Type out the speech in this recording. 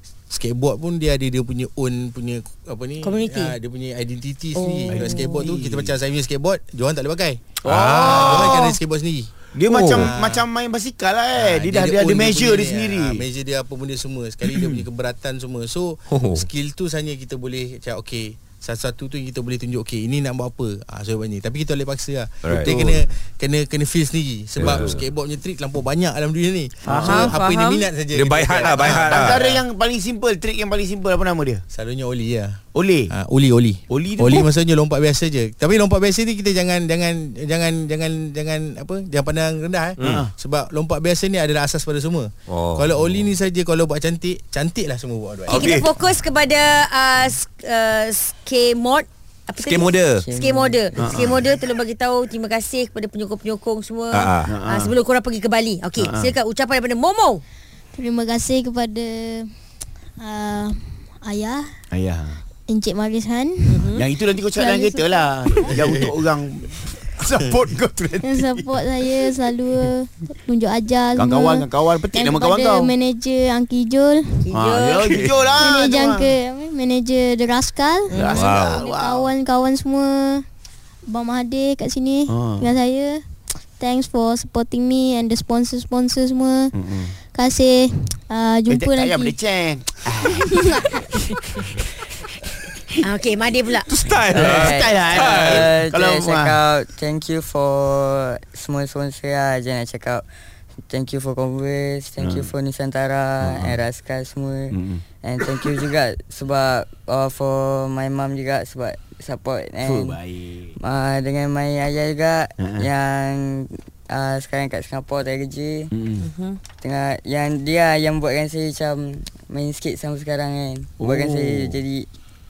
skateboard pun dia ada dia punya own punya apa ni Community. ah, dia punya identity sendiri. Kalau skateboard tu kita macam saya punya skateboard, dia orang tak boleh pakai. Oh. Dia orang kena skateboard sendiri. Dia Oh. oh. macam macam main basikal lah eh. Dia, dah dia ada Ah, own measure punya, dia sendiri. oh, ah, Measure dia apa benda semua Sekali dia punya keberatan semua So Oh. oh. skill tu saja kita boleh Macam okay satu-satu tu kita boleh tunjuk okay ini nak buat apa ah so banyak tapi kita boleh paksa lah Alright. right. kita kena kena kena feel sendiri sebab yeah. skateboard punya trick terlampau banyak dalam dunia ni so Faham, apa faham. yang dia minat saja Dia by heart lah By heart lah Antara yang paling simple, trick yang paling simple apa nama dia? selalunya oli lah Oleh. Eh. Ah, oli oli. Oli dia- oli oh. maksudnya lompat biasa je. Tapi lompat biasa ni kita jangan jangan jangan jangan jangan apa? Jangan pandang rendah eh. Hmm. Sebab lompat biasa ni adalah asas pada semua. Oh. Kalau oli ni saja kalau buat cantik, cantiklah semua buat Okay, buat. kita Okey. fokus kepada uh, sk- uh, skate mod apa Skate model. Skate model. Skate model tolong bagi tahu terima kasih kepada penyokong-penyokong semua. Ah, ah. Uh, sebelum korang pergi ke Bali. Okey, silakan ucapan daripada Momo. Terima kasih kepada uh, ayah Ayah. Encik Maris Han Hmm? Yang itu nanti kau cakap dalam Yang kereta lah. Yang untuk orang support kau tu yang nanti. support saya selalu tunjuk ajar semua. Kawan-kawan, kawan-kawan. Petik Dan nama kepada kawan kau. Hmm. manager Angki Jul Ha, ya, jujur lah. Manager tu ke Manager The Rascal lah. Wow. Ada Kawan-kawan semua Abang Mahathir kat sini Ah. Dengan saya Thanks for supporting me and the sponsor-sponsor semua. Mm-hmm. Kasih. Uh, Eh, tak- jumpa Tak payah nanti. bercen Ah, okay, Madir pula. Style Alright. style lah, eh. Uh, Kalau- ah. Kalau saya nak cakap Thank you for Semua sponsor lah Saya nak cakap Thank you for Converse Thank Hmm. you for Nusantara And Raska semua And thank you juga Sebab uh, For my mum juga Sebab Fuh, support And Baik uh, Dengan my ayah juga Ha-ha. Yang uh, Sekarang kat Singapura Tak kerja Mm-mm. Tengah Yang dia lah yang buatkan saya macam Main skate sampai sekarang kan Buatkan Oh. saya jadi